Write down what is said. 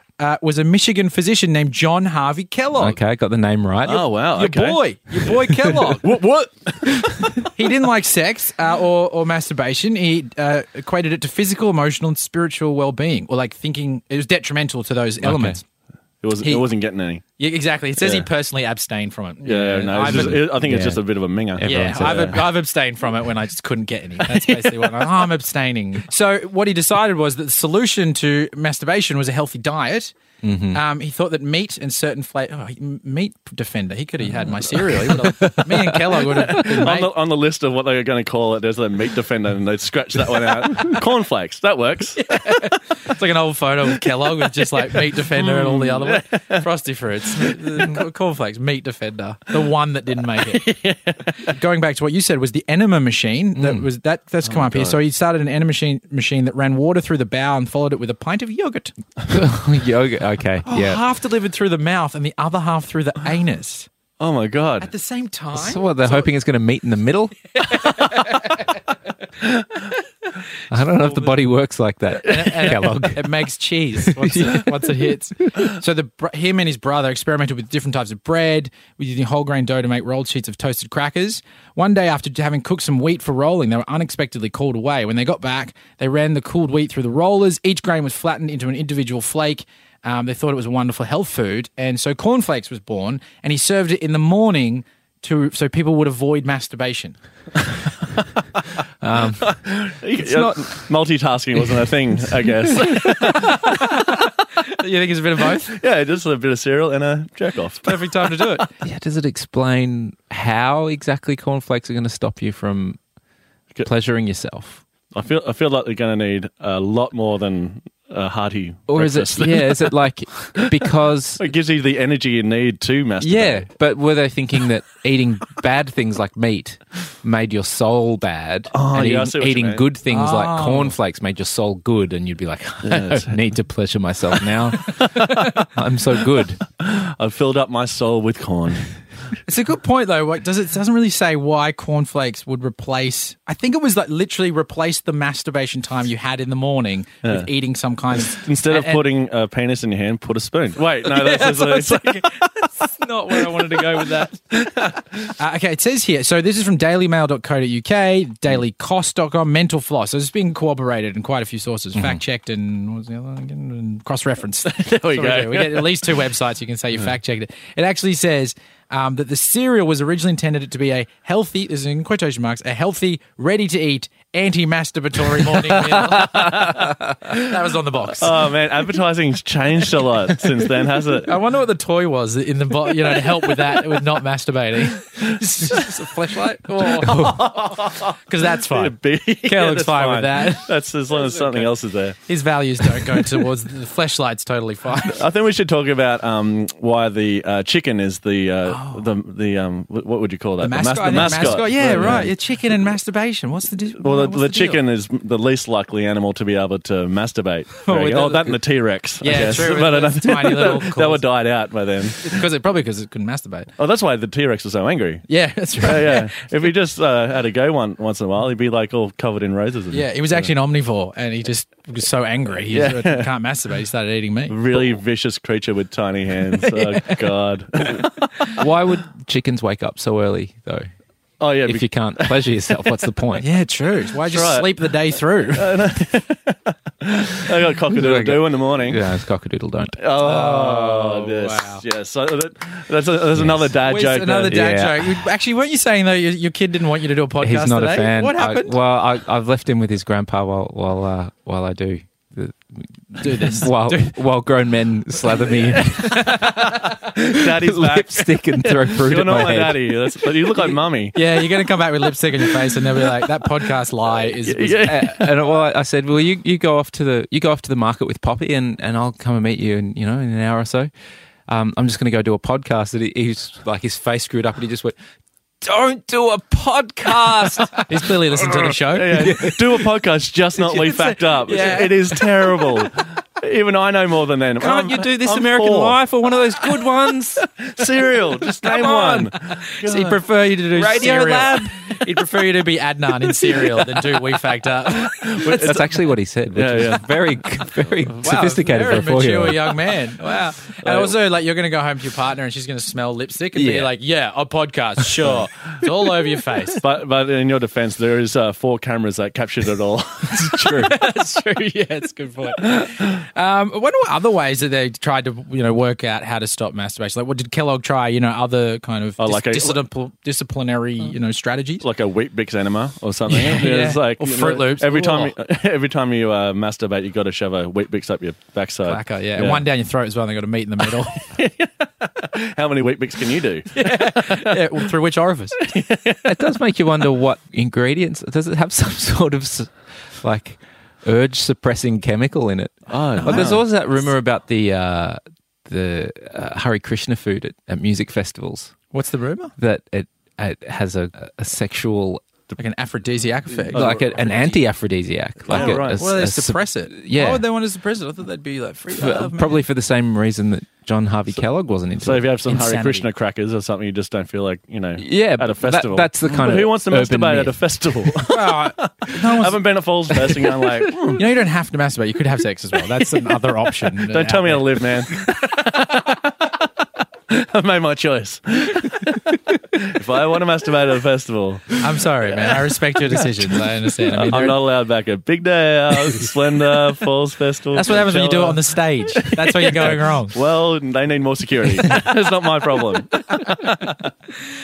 uh, was a Michigan physician named John Harvey Kellogg. Okay, got the name right. Oh wow! Your okay. boy, your boy Kellogg. What? What? he didn't like sex uh, or, or masturbation. He uh, equated it to physical, emotional, and spiritual well being, or like thinking it was detrimental to those elements. It was. He- it wasn't getting any. Yeah, exactly. It says he Yeah. personally abstained from it. Yeah, no. it's I've just- ab- it- I think it's yeah. just a bit of a minger. uh, yeah, Everyone said I've, that. I've abstained from it when I just couldn't get any. That's basically what I'm, I'm abstaining. So what he decided was that the solution to masturbation was a healthy diet. Um, he thought that meat and certain fla- oh, he- m- meat defender. He could have had my cereal. He would've- me and Kellogg would have been On mates. the, on the list of what they were going to call it, there's a meat defender, and they scratched that one out. Cornflakes, that works. It's like an old photo of Kellogg with just like meat defender and all the other ones. Frosty Fruits, uh, cornflakes, meat defender, the one that didn't make it. Going back to what you said was the enema machine that was that that's come up here. So he started an enema machine machine that ran water through the bowel and followed it with a pint of yogurt, Yoga. Okay. Yeah. half delivered through the mouth and the other half through the anus Oh my god! at the same time. So what? They're hoping it's going to meet in the middle. I don't know if the body works like that. Kellogg. It makes cheese once, it, once it hits. So the br- him and his brother experimented with different types of bread, with using whole grain dough to make rolled sheets of toasted crackers. One day, after having cooked some wheat for rolling, they were unexpectedly called away. When they got back, they ran the cooled wheat through the rollers. Each grain was flattened into an individual flake. Um, they thought it was a wonderful health food, and so cornflakes was born. And he served it in the morning. To, so people would avoid masturbation. Yeah, multitasking wasn't a thing, I guess. You think it's a bit of both? yeah, just a bit of cereal and a jerk off. Perfect time to do it. Yeah, does it explain how exactly cornflakes are going to stop you from Okay. pleasuring yourself? I feel I feel like they're going to need a lot more than a hearty. Or is it, yeah, is it like because, It gives you the energy you need to masturbate. yeah, but were they thinking that eating bad things like meat made your soul bad? Oh, and yeah, I see eating, what you eating mean. good things like Oh. cornflakes made your soul good, and you'd be like, I don't need to pleasure myself now. I'm so good. I filled up my soul with corn. It's a good point though. Like, does it doesn't really say why cornflakes would replace? I think it was like literally replace the masturbation time you had in the morning with eating some kind of Instead of And- and- putting a penis in your hand, put a spoon. Wait, no, that's, That's that's what I was thinking. That's not where I wanted to go with that. Uh, okay, it says here. So this is from dailymail.co.uk, dailycost.com, mental floss. So it's being corroborated in quite a few sources, Mm-hmm. fact checked and what was the other one again? And cross-referenced. there we go. We get at least two websites you can say you fact checked it. It actually says um, that the cereal was originally intended to be a healthy, this is in quotation marks, a healthy, ready to eat, anti masturbatory morning meal. that was on the box. Oh man, advertising's changed a lot since then, has it? I wonder what the toy was in the bo- you know to help with that with not masturbating. It's just a flashlight, because Oh. that's Yeah, fine. big. Kellogg's that's fine with that. That's as long as something else is there. His values don't go towards the flashlight's totally fine. I think we should talk about um, why the uh, chicken is the uh, the the um, wh- what would you call that? Oh. Mascot, I mas- think Yeah, right. Your chicken and masturbation. What's the di- Well, the, what's the deal? chicken is the least likely animal to be able to masturbate. Oh, Oh, well, that- that and the T Rex. Yeah, I guess. true, But I those don't- tiny little they were claws. died out by then. because it probably because it couldn't masturbate. Oh, that's why the T Rex was so angry. Yeah, that's Oh, right. yeah. if he just uh, had a go one, once in a while, he'd be like all covered in roses. And Yeah, he was actually an omnivore, and he just was so angry. He just can't masturbate. He started eating meat. really vicious creature with tiny hands. Oh God. Why would chickens wake up so early, though? Oh yeah. If you can't pleasure yourself, what's the point? Yeah, true. Why just right. sleep the day through? I got cockadoodle do in the morning. Yeah, it's cockadoodle don't. Oh, yes, wow. yes. So that, that's a, that's another dad Where's joke. another there. dad Yeah. joke. You- Actually, weren't you saying though your, your kid didn't want you to do a podcast? He's not today? a fan. eh? What I- happened? well, I, I've left him with his grandpa while while uh, while I do. the- do this. While while grown men slather me in Daddy's back. lipstick and throw fruit You're at my not my head. daddy. That's, but you look like mummy. Yeah, you're going to come back with lipstick on your face, and they'll be like, "That podcast lie is." was- Yeah. A- and well, I- I said, "Well, you, you go off to the you go off to the market with Poppy, and, and I'll come and meet you in you know in an hour or so. Um, I'm just going to go do a podcast." And he, he was like, his face screwed up, and he just went, "Don't do a podcast." He's clearly listened to the show. Yeah, yeah. Do a podcast, just not we facked up. Yeah. It is terrible. Even I know more than them. Can't I'm- you do this I'm American four. Life or one of those good ones? Cereal. Just name on. one. So he'd prefer you to do Radio cereal. Lab. He'd prefer you to be Adnan in cereal than do We Fact Up. That's, actually what he said, which Yeah, is yeah. very, very sophisticated for very a four-year-old. mature young man. Wow. And also, like, you're going to go home to your partner and she's going to smell lipstick and be Yeah. like, "Yeah, a podcast, sure. it's all over your face." But but in your defense, there is uh, four cameras that captured it all. it's true. That's true. Yeah, it's a good point. Um, I wonder what other ways that they tried to, you know, work out how to stop masturbation. Like, what did Kellogg try? You know, other kind of Oh, dis- like a- discipl- disciplinary, you know, strategies. like a wheat bix enema or something. Yeah, It's yeah. like Or you know, Fruit Loops. Every time, you, every time you uh, masturbate, you got to shove a wheat bix up your backside. Blacker, yeah. And one down your throat as well. They got to meet in the middle. How many wheat bix can you do? yeah, well, through which orifice? It does make you wonder what ingredients. Does it have some sort of s- like urge suppressing chemical in it? Oh, Like, there's always that rumor about the uh, the uh, Hare Krishna food at, at music festivals What's the rumor? that it, it has a, a sexual, Like an aphrodisiac effect. like a, an anti-aphrodisiac. Like Oh, right. a, a- Oh, Why do they a sup- suppress it? yeah. Why would they want to suppress it? I thought they'd be like free. for- love, man. probably for the same reason that John Harvey Kellogg wasn't into. So it. if you have some Hare Insanity. Krishna crackers or something, you just don't feel like you know. yeah, at a that- festival. that's the kind But of who wants to urban masturbate at myth. a festival? Well, no I one's- haven't been at Falls Fest and I'm like, you know, you don't have to masturbate. You could have sex as well. That's another option. don't tell me how to live, man. I've made my choice. if I want to masturbate at a festival, I'm sorry, man. I respect your decisions. I understand. I mean, I'm they're- not allowed back at Big Day Out, Splendor, Falls Festival. that's what happens when you do it Coachella. on the stage. That's where you're going wrong. Well, they need more security. That's not my problem.